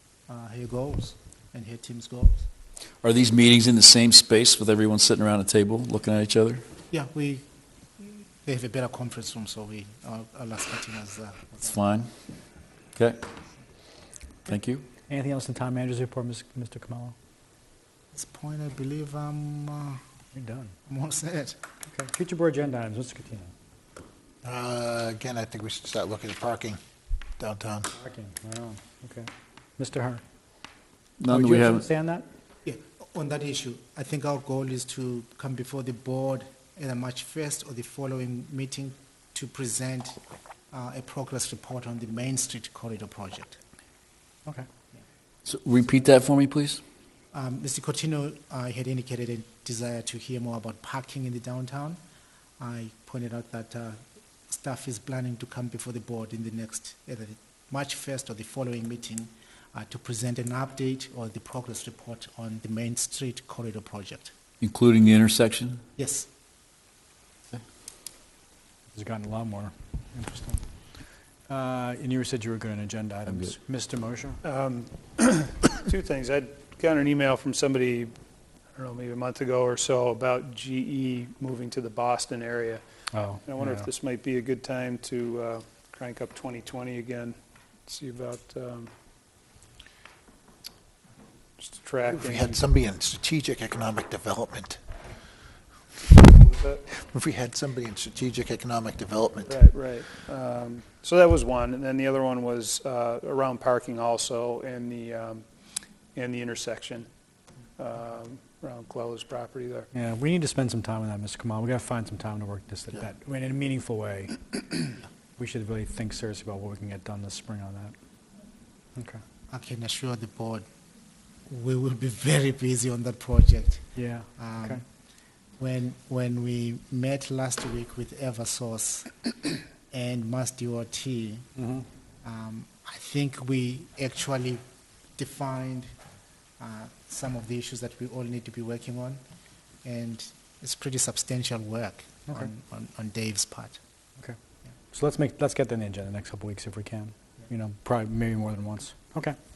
uh, her goals and her team's goals. Are these meetings in the same space with everyone sitting around a table looking at each other? Yeah, we, they have a better conference room, so we are, are last meeting as, uh, It's fine. Okay. Thank you. Anything else in town manager's report, Ms. Mr. Camello? At this point, I believe I'm, uh, You're done. I'm all set. Okay. Future board agenda items, Mr. Catino. Uh, Again, I think we should start looking at parking downtown. Parking, right on, okay. Mr. Hart? None would that we you have haven't. something to Say on that? Yeah, on that issue, I think our goal is to come before the board either March 1st or the following meeting to present uh, a progress report on the Main Street Corridor project. Okay. So repeat that for me, please. Um, Mr. Cotino uh, had indicated a desire to hear more about parking in the downtown. I pointed out that uh, staff is planning to come before the board in the next, either the March 1st or the following meeting, uh, to present an update or the progress report on the Main Street Corridor project. Including the intersection? Yes. It's gotten a lot more interesting. Uh, And you said you were good on agenda items. Mr. Mosher? Two things. I got an email from somebody, I don't know, maybe a month ago or so, about GE moving to the Boston area. Oh. And I wonder yeah. if this might be a good time to uh, crank up 2020 again, see about um, just If we attracting. had somebody in strategic economic development, if we had somebody in strategic economic development, Right, right. Um, So that was one, and then the other one was uh, around parking also and the, um, and the intersection um, around Clella's property there. Yeah, we need to spend some time on that, Mr. Kamal. we got to find some time to work this, that, I mean, in a meaningful way. We should really think seriously about what we can get done this spring on that. Okay. I can assure the board, we will be very busy on that project. Yeah, Um, okay. When, when we met last week with Eversource and Mass DOT, Mm-hmm. um, I think we actually defined uh, some of the issues that we all need to be working on, and it's pretty substantial work Okay. on, on, on Dave's part. Okay. So let's make, let's get that on the agenda the next couple weeks if we can. You know, probably, maybe more than once. Okay.